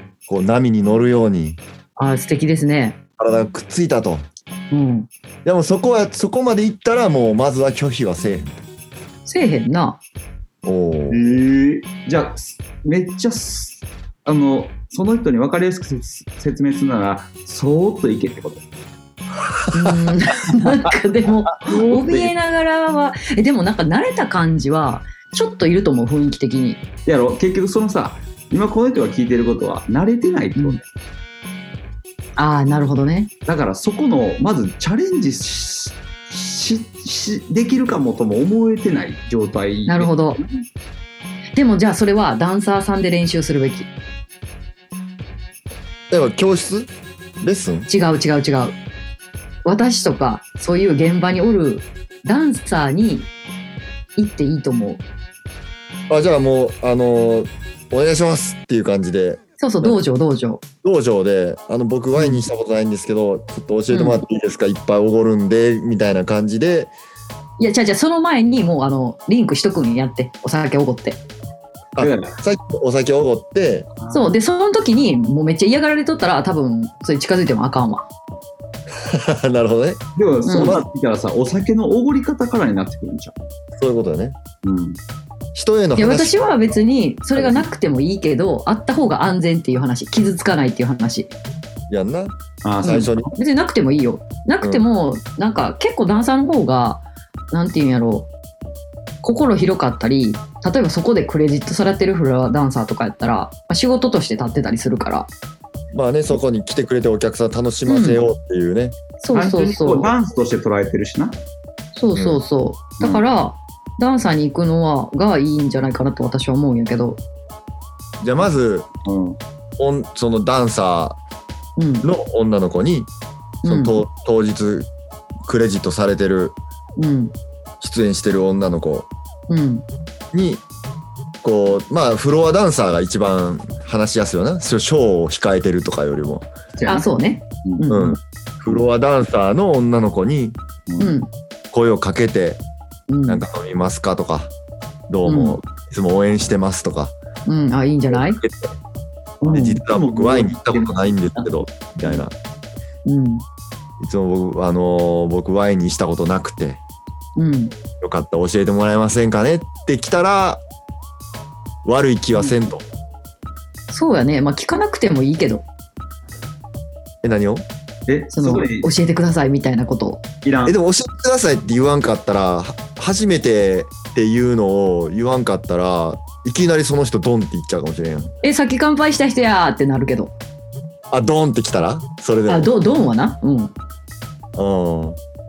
こう、波に乗るように、あー素敵ですね。体がくっついたと。うん。でもそこは、そこまで行ったら、もう、まずは拒否はせえへん。せえへんな。おえーー、じゃあ、めっちゃす、あの、その人に分かりやすくせつ説明するなら、そーっといけってこと。 うん。なんかでも、怯えながらは、えでもなんか慣れた感じは、ちょっといると思う、雰囲気的に。やろ結局そのさ、今この人が聞いてることは、慣れてないってことだよああ、なるほどね。だからそこの、まずチャレンジし、し、しできるかもとも思えてない状態。なるほど。でもじゃあそれはダンサーさんで練習するべき。例えば、教室レッスン違う違う違う。私とかそういう現場におるダンサーに行っていいと思う。あ、じゃあもう、あのーお願いしますっていう感じで、そうそう、うん道場道場。道場で、あの、僕ワインにしたことないんですけど、ちょっと教えてもらっていいですか、いっぱいおごるんで、みたいな感じで、いや、じゃじゃその前にもうあの、リンク一組やって、お酒おごって。あだからさっきお酒おごって、 そう。で、その時にもうめっちゃ嫌がられとったら多分、それ近づいてもあかんわ。なるほどね。でも、そうなってきたらさ、お酒のおごり方からになってくるんじそういうことだね。ゃん。うん。人へのいや、話私は別にそれがなくてもいいけど、あった方が安全っていう話。傷つかないっていう話。やんな、ああ、最初に。別になくてもいいよなくても、なんか結構ダンサーの方がなんていうんやろう心広かったり例えばそこでクレジットされてるフラダンサーとかやったら、まあ、仕事として立ってたりするからまあね、そこに来てくれてお客さん楽しませようっていうね。そうそうそ単純にこうダンスとして捉えてるしな。そうそうそううだんから、ダンサーに行くのはがいいんじゃないかなと私は思うんやけど、じゃあまず、うん。おんそのダンサうん、ーの女の子に、その当当日、クレジットされてる、うん出演してる女の子うんにこうまあフロアダンサーが一番話しやすいよなそうショーを控えてるとかよりも、じゃあそうねううんううんんフロアダンサーの女の子にうん声をかけてうん「なんか飲みますか?」とか「どうも、うんいつも応援してます」とかうんあいいんじゃない「で実は僕ワインに行ったことないんですけど」みたいな「うんいつも僕,、あのー僕ワインにしたことなくてうんよかったら教えてもらえませんかね?」って来たら悪い気はせんと。そうやねまあ聞かなくてもいいけどえ何をえ、そそのこ教にえてくださいみたいなことをいらんえ。でも教えてくださいって言わんかったらは初めてっていうのを言わんかったらいきなりその人ドンって言っちゃうかもしれんやんえ、先乾杯した人やーってなるけど。あドンって来たらそれであ、もど、ドンはな。うん。うんド